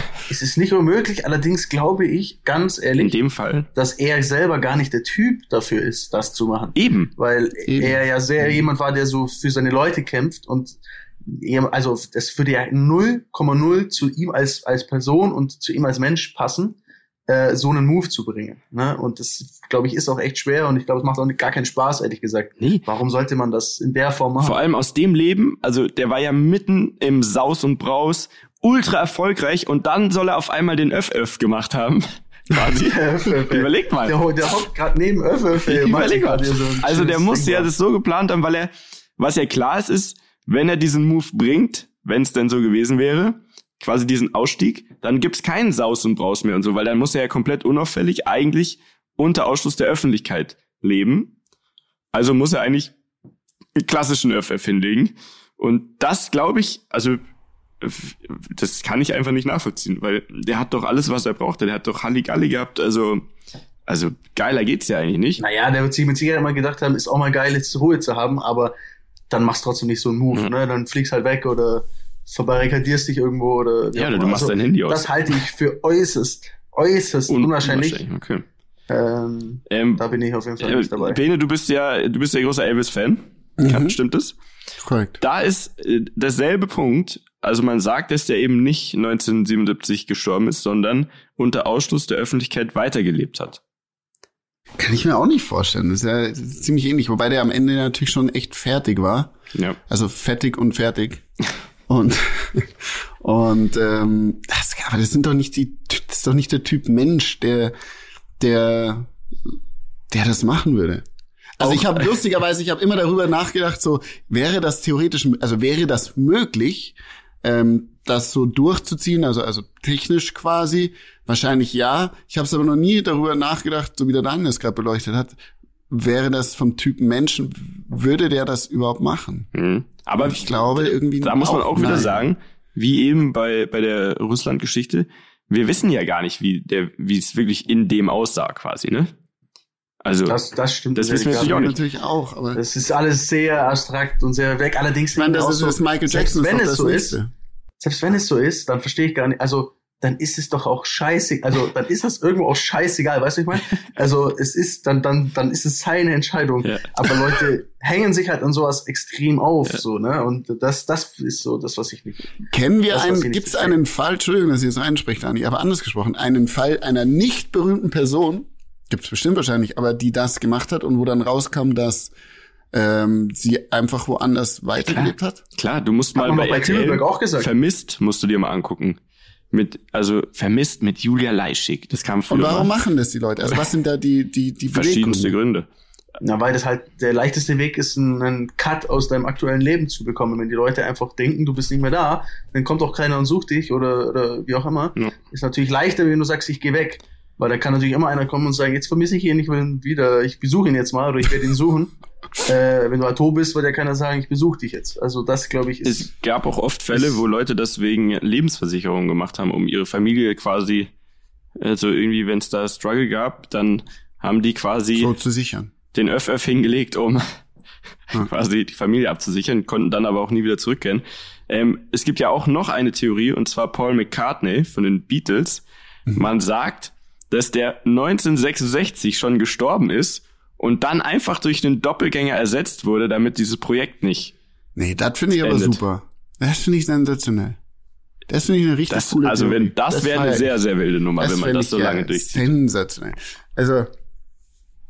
Es ist nicht unmöglich, allerdings glaube ich, ganz In ehrlich, dem Fall. dass er selber gar nicht der Typ dafür ist, das zu machen. Eben. Weil Eben. er ja sehr jemand war, der so für seine Leute kämpft und also das würde ja 0,0 zu ihm als, als Person und zu ihm als Mensch passen, äh, so einen Move zu bringen. Ne? Und das, glaube ich, ist auch echt schwer und ich glaube, es macht auch gar keinen Spaß, ehrlich gesagt. Nee. Warum sollte man das in der Form machen? Vor allem aus dem Leben, also der war ja mitten im Saus und Braus, ultra erfolgreich und dann soll er auf einmal den Öff-Öff gemacht haben. Quasi. Überleg mal. Der, der hockt gerade neben macht Überleg mal. so Also der musste ja das so geplant haben, weil er, was ja klar ist, ist, wenn er diesen Move bringt, wenn es denn so gewesen wäre, quasi diesen Ausstieg, dann gibt's keinen Saus und Braus mehr und so, weil dann muss er ja komplett unauffällig eigentlich unter Ausschluss der Öffentlichkeit leben. Also muss er eigentlich klassischen ÖFF hinlegen. Und das glaube ich, also das kann ich einfach nicht nachvollziehen, weil der hat doch alles, was er brauchte. Der hat doch Halligalli gehabt, also also geiler geht's ja eigentlich nicht. Naja, der wird sich mit Sicherheit mal gedacht haben, ist auch mal geil, jetzt Ruhe zu haben, aber dann machst trotzdem nicht so einen Move, Mhm. ne? Dann fliegst halt weg oder verbarrikadierst dich irgendwo oder ja, oder du machst dein Handy aus. Das halte ich für äußerst, äußerst Un- unwahrscheinlich. Okay. Ähm, Ähm, da bin ich auf jeden Fall äh, nicht dabei. Bene, du bist ja, du bist ja großer Elvis-Fan. Mhm. Stimmt das? Korrekt. Da ist äh, derselbe Punkt. Also man sagt, dass der eben nicht 1977 gestorben ist, sondern unter Ausschluss der Öffentlichkeit weitergelebt hat. Kann ich mir auch nicht vorstellen. Das ist ja das ist ziemlich ähnlich, wobei der am Ende natürlich schon echt fertig war. Ja. Also fettig und fertig. Und, und ähm, das, aber das sind doch nicht die, das ist doch nicht der Typ Mensch, der, der, der das machen würde. Also Auch- ich habe lustigerweise, ich habe immer darüber nachgedacht, so wäre das theoretisch, also wäre das möglich, ähm, das so durchzuziehen, also also technisch quasi, wahrscheinlich ja. Ich habe es aber noch nie darüber nachgedacht, so wie der Daniel es gerade beleuchtet hat. Wäre das vom Typen Menschen, würde der das überhaupt machen? Mhm. Aber ich glaube irgendwie. da muss man auch wieder nein. sagen, wie eben bei, bei der Russland-Geschichte, wir wissen ja gar nicht, wie der, wie es wirklich in dem aussah, quasi, ne? Also, Das, das stimmt. Das wissen wir natürlich natürlich auch nicht. Natürlich auch, aber Das ist alles sehr abstrakt und sehr weg. Allerdings ich meine, das auch ist so, das Michael selbst Jackson, wenn ist doch es das so ist, nächste. selbst wenn es so ist, dann verstehe ich gar nicht, also dann ist es doch auch scheiße, also dann ist das irgendwo auch scheißegal, weißt du, ich meine? Also es ist, dann, dann, dann ist es seine Entscheidung. Ja. Aber Leute hängen sich halt an sowas extrem auf, Ja. so, ne? Und das, das ist so das, was ich nicht. Kennen wir Das, einen, gibt es einen Fall, Entschuldigung, dass ich jetzt reinspreche, Dani, aber anders gesprochen, einen Fall einer nicht berühmten Person, gibt es bestimmt wahrscheinlich, aber die das gemacht hat und wo dann rauskam, dass ähm, sie einfach woanders weitergelebt hat? klar, du musst mal bei, bei RTL auch gesagt. Vermisst, musst du dir mal angucken. Mit, also vermisst mit Julia Leischig. Das kam früher Und warum mal. machen das die Leute? Also was sind da die, die, die Verschiedenste? Gründe. Na, weil das halt der leichteste Weg ist, einen, einen Cut aus deinem aktuellen Leben zu bekommen. Wenn die Leute einfach denken, du bist nicht mehr da, dann kommt auch keiner und sucht dich oder, oder wie auch immer. Ja. Ist natürlich leichter, wenn du sagst, ich gehe weg. Weil da kann natürlich immer einer kommen und sagen, jetzt vermisse ich ihn, ich will ihn wieder, ich besuche ihn jetzt mal oder ich werde ihn suchen. äh, wenn du halt tot bist, wird ja keiner sagen, ich besuche dich jetzt. Also das, glaube ich, ist... Es gab auch oft Fälle, wo Leute das wegen Lebensversicherung gemacht haben, um ihre Familie quasi, also irgendwie, wenn es da Struggle gab, dann haben die quasi So zu sichern. den Öff-Öff hingelegt, um quasi die Familie abzusichern, konnten dann aber auch nie wieder zurückkehren. Ähm, es gibt ja auch noch eine Theorie, und zwar Paul McCartney von den Beatles. Mhm. Man sagt, dass der 1966 schon gestorben ist und dann einfach durch einen Doppelgänger ersetzt wurde, damit dieses Projekt nicht. Nee, das finde ich aber Endet. super. Das finde ich sensationell. Das finde ich eine richtig Das, coole also Theorie. wenn das, wäre feier eine sehr, sehr wilde Nummer, wenn man das so ja lange durchzieht. Sensationell. Also,